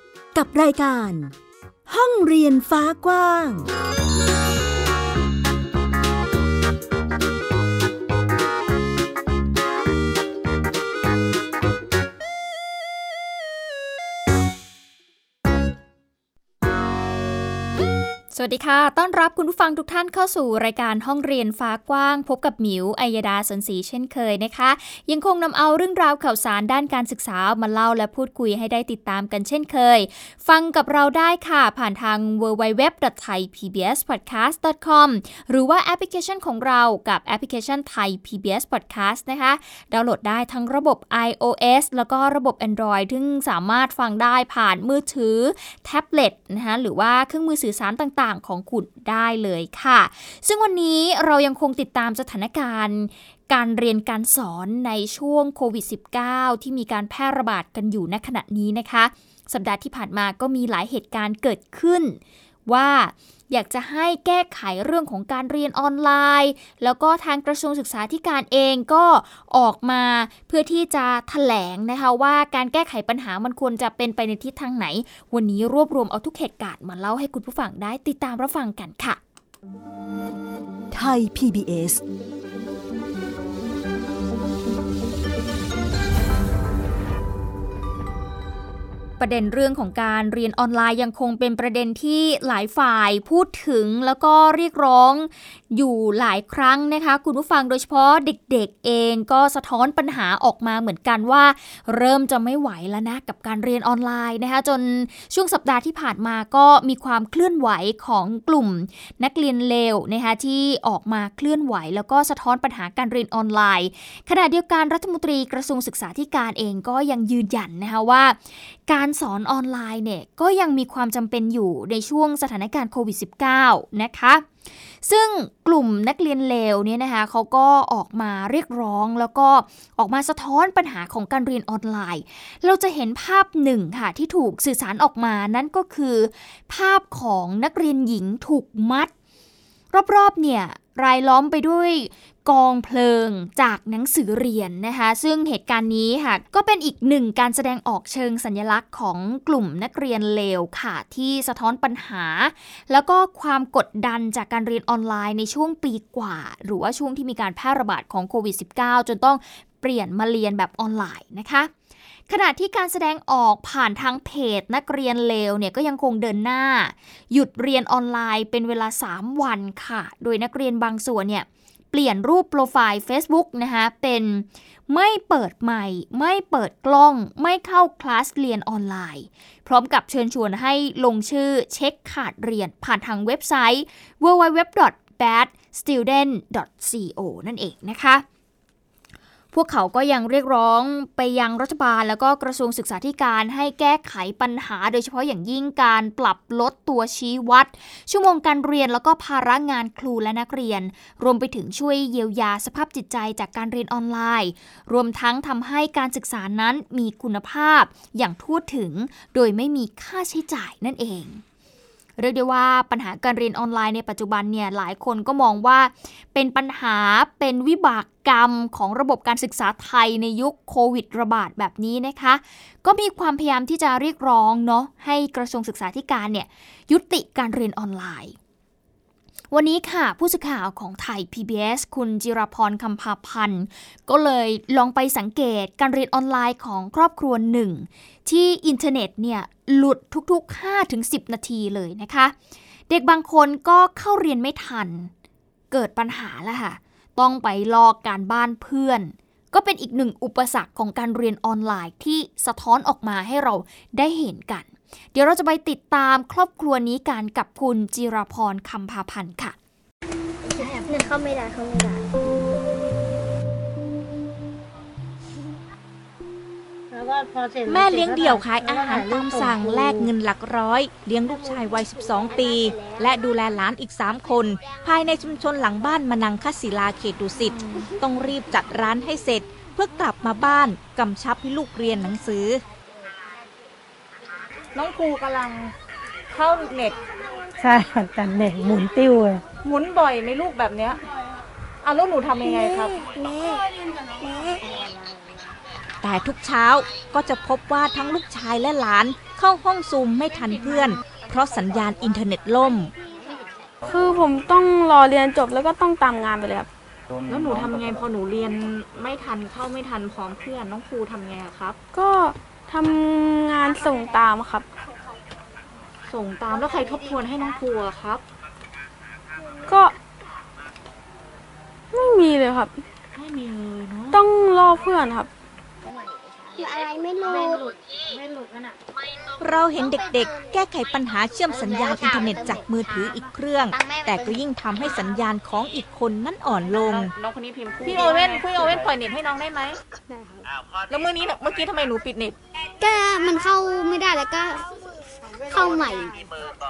กับรายการ ห้องเรียนฟ้ากว้าง สวัสดีค่ะ ต้อนรับคุณผู้ฟังทุกท่านเข้าสู่รายการห้องเรียนฟ้ากว้าง พบกับหมิวอัยดาสนศรีเช่นเคยนะคะ ยังคงนำเอาเรื่องราวข่าวสารด้านการศึกษามาเล่าและพูดคุยให้ได้ติดตามกันเช่นเคย ฟังกับเราได้ค่ะผ่านทาง www.thaipbspodcast.com หรือว่าแอปพลิเคชันของเรากับแอปพลิเคชันไทย PBS Podcast นะคะ ดาวน์โหลดได้ทั้งระบบ iOS แล้วก็ระบบ Android ซึ่งสามารถฟังได้ผ่านมือถือ แท็บเล็ตนะคะหรือว่าเครื่องมือสื่อสารต่างๆของคุณได้เลยค่ะ ซึ่งวันนี้เรายังคงติดตามสถานการณ์การเรียนการสอนในช่วงโควิด -19 ที่มีการแพร่ระบาดกันอยู่ณขณะนี้นะคะ สัปดาห์ที่ผ่านมาก็มีหลายเหตุการณ์เกิดขึ้นว่า อยากจะให้แก้ไขเรื่องของการเรียนออนไลน์ แล้วก็ทางกระทรวงศึกษาธิการเองก็ออกมาเพื่อที่จะถแถลงนะคะว่าการแก้ไขปัญหามันควรจะเป็นไปในทิศทางไหน วันนี้รวบรวมเอาทุกเหตุการณ์มาเล่าให้คุณผู้ฟังได้ติดตามรับฟังกันค่ะ ไทย PBS ประเด็นเรื่องของการเรียนออนไลน์ยังคงเป็นประเด็นที่หลายฝ่ายพูดถึงแล้วก็เรียกร้องอยู่หลายครั้งนะคะ คุณผู้ฟังโดยเฉพาะเด็กๆเองก็สะท้อนปัญหาออกมาเหมือนกันว่า เริ่มจะไม่ไหวแล้วนะกับการเรียนออนไลน์นะคะจนช่วงสัปดาห์ที่ผ่านมาก็มีความเคลื่อนไหวของกลุ่มนักเรียนเลวนะคะที่ออกมาเคลื่อนไหว แล้วก็สะท้อนปัญหาการเรียนออนไลน์ ขณะเดียวกันรัฐมนตรีกระทรวงศึกษาธิการเองก็ยังยืนยันนะคะว่า การสอนออนไลน์เนี่ยก็ยังมีความจำเป็นอยู่ในช่วงสถานการณ์โควิด -19 นะคะ ซึ่งกลุ่มนักเรียนเลวเนี่ยนะคะเขาก็ออกมาเรียกร้องแล้วก็ออกมาสะท้อนปัญหาของการเรียนออนไลน์ เราจะเห็นภาพหนึ่งค่ะที่ถูกสื่อสารออกมานั่นก็คือ ภาพของนักเรียนหญิงถูกมัด รอบๆเนี่ยรายล้อมไปด้วยกองเพลิงจากหนังสือเรียนนะคะ ซึ่งเหตุการณ์นี้ค่ะ ก็เป็นอีกหนึ่งการแสดงออกเชิงสัญลักษณ์ของกลุ่มนักเรียนเลวค่ะ ที่สะท้อนปัญหา แล้วก็ความกดดันจากการเรียนออนไลน์ในช่วงปีกว่า หรือว่าช่วงที่มีการแพร่ระบาดของโควิด -19 จนต้องเปลี่ยนมาเรียนแบบออนไลน์นะคะ ขณะที่การแสดงออกผ่านทางเพจนักเรียนเลวเนี่ยก็ยังคงเดินหน้า หยุดเรียนออนไลน์เป็นเวลา 3 วันค่ะ โดยนักเรียนบางส่วนเนี่ยเปลี่ยนรูปโปรไฟล์ Facebook นะคะเป็นไม่เปิดไมค์ไม่เปิดกล้อง ไม่เข้าคลาสเรียนออนไลน์ พร้อมกับเชิญชวนให้ลงชื่อเช็คขาดเรียนผ่านทางเว็บไซต์ www.badstudent.co นั่นเองนะคะ พวกเขาก็ยังเรียกร้องไปยังรัฐบาล แล้วก็กระทรวงศึกษาธิการให้แก้ไขปัญหา โดยเฉพาะอย่างยิ่งการปรับลดตัวชี้วัด ชั่วโมงการเรียนแล้วก็ภาระงานครูและนักเรียน รวมไปถึงช่วยเยียวยาสภาพจิตใจจากการเรียนออนไลน์ รวมทั้งทำให้การศึกษานั้นมีคุณภาพอย่างทั่วถึง โดยไม่มีค่าใช้จ่ายนั่นเอง เรียกได้ว่าปัญหาการเรียนออนไลน์ในปัจจุบันเนี่ยหลายคนก็มองว่า เป็นปัญหาเป็นวิบากกรรมของระบบการศึกษาไทยในยุคโควิดระบาดแบบนี้นะคะ ก็มีความพยายามที่จะเรียกร้องเนาะให้กระทรวงศึกษาธิการเนี่ยยุติการเรียนออนไลน์ วันนี้ค่ะ ผู้สื่อข่าวของไทย PBS คุณจิรพรคำพาพันธ์ ก็เลยลองไปสังเกตการเรียนออนไลน์ของครอบครัวหนึ่ง ที่อินเทอร์เน็ตเนี่ย หลุดทุกๆ 5-10 นาทีเลยนะคะ เด็กบางคนก็เข้าเรียนไม่ทัน เกิดปัญหาแล้วค่ะ ต้องไปลอกการบ้านเพื่อน ก็เป็นอีกหนึ่งอุปสรรคของการเรียนออนไลน์ที่สะท้อนออกมาให้เราได้เห็นกัน เดี๋ยวเราจะไปติดตามครอบครัวนี้กันกับคุณจิราพรคำพาพันธ์ค่ะแอบเนี่ยเข้าไม่ได้เข้าไม่ได้แม่เลี้ยงเดี่ยวขายอาหารตามสั่งแลกเงินหลักร้อย เลี้ยงลูกชายวัย 12 ปี และดูแลหลานอีก 3 คน ภายในชุมชนหลังบ้านมนังคศิลาเขตดุสิตต้องรีบจัดร้านให้เสร็จ เพื่อกลับมาบ้านกำชับให้ลูกเรียนหนังสือ น้องครูกำลังเข้าเน็ต ใช่แต่เน็ตหมุนติ้วเลยหมุนบ่อยไหมลูกแบบเนี้ยอะลูกหนูทำยังไงครับ แม่แม่แต่ทุกเช้าก็จะพบว่าทั้งลูกชายและหลานเข้าห้องซูมไม่ทันเพื่อน เพราะสัญญาณอินเทอร์เน็ตล่ม คือผมต้องรอเรียนจบแล้วก็ต้องตามงานไปเลยครับ แล้วหนูทำไงพอหนูเรียนไม่ทันเข้าไม่ทันพร้อมเพื่อน น้องครูทำไงอะครับ ก็ ทำงานส่งตามครับ ส่งตามแล้วใครทบทวนให้น้องครูอะครับ ก็ ไม่มีเลยครับ ไม่มีเลยเนาะต้องรอเพื่อนครับ อะไรไม่รู้ไม่หลุดนั่นอะเราเห็นเด็กๆ แก้ไขปัญหาเชื่อมสัญญาณอินเทอร์เน็ตจากมือถืออีกเครื่อง แต่ก็ยิ่งทำให้สัญญาณของอีกคนนั้นอ่อนลง น้องคนนี้พิมพ์พี่โอเว่นพี่โอเว่นปล่อยเน็ตให้น้องได้ไหมแล้วเมื่อนี้น่ะเมื่อกี้ทำไมหนูปิดเน็ต ก็มันเข้าไม่ได้แล้วก็ เข้าใหม่